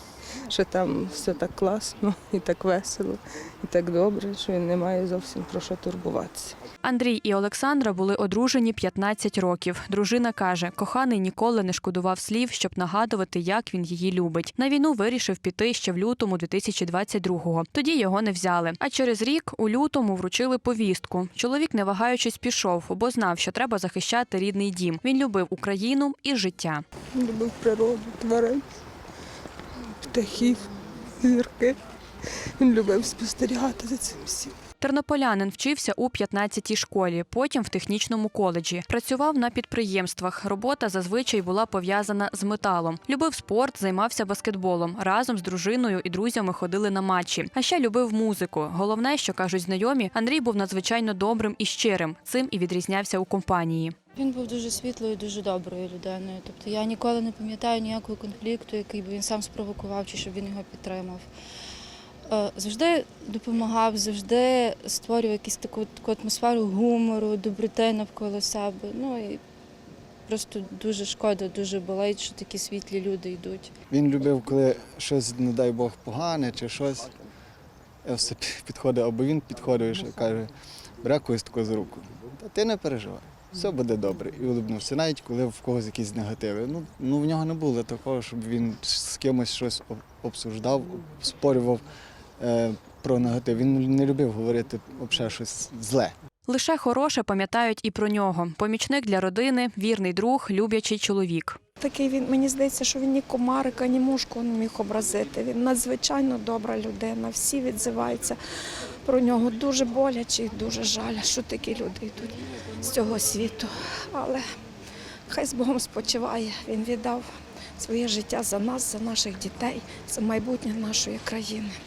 що там все так класно і так весело, і так добре, що він не має зовсім про що турбуватися. Андрій і Олександра були одружені 15 років. Дружина каже, коханий ніколи не шкодував слів, щоб нагадувати, як він її любить. На війну вирішив піти ще в лютому 2022-го. Тоді його не взяли. А через рік у лютому вручили повістку. Чоловік, не вагаючись, пішов, бо знав, що треба захищати рідний дім. Він любив Україну і життя. Любив природу, тварин, птахів, зірки. Він любив спостерігати за цим всім. Тернополянин вчився у 15-й школі, потім в технічному коледжі. Працював на підприємствах. Робота зазвичай була пов'язана з металом. Любив спорт, займався баскетболом. Разом з дружиною і друзями ходили на матчі. А ще любив музику. Головне, що кажуть знайомі, Андрій був надзвичайно добрим і щирим. Цим і відрізнявся у компанії. Він був дуже світлою, дуже доброю людиною. Тобто я ніколи не пам'ятаю ніякого конфлікту, який би він сам спровокував чи щоб він його підтримав. Е, Завжди допомагав, завжди створював якусь таку, таку атмосферу гумору, доброти навколо себе. Ну і просто дуже шкода, дуже болить, що такі світлі люди йдуть. Він любив, коли щось, не дай Бог, погане чи щось. Все підходив, або він підходив і каже, бере когось таку за руку. Та ти не переживай, все буде добре. І улыбнувся, навіть коли в когось якісь негативи. Ну, ну в нього не було такого, щоб він з кимось щось об- обсуждав, спорював е, про негатив. Він не любив говорити взагалі щось зле. Лише хороше пам'ятають і про нього. Помічник для родини, вірний друг, люблячий чоловік. Такий він, мені здається, що він ні комарика, ні мушку не міг образити. Він надзвичайно добра людина. Всі відзиваються про нього дуже боляче і дуже жаль, що такі люди йдуть з цього світу. Але хай з Богом спочиває. Він віддав своє життя за нас, за наших дітей, за майбутнє нашої країни.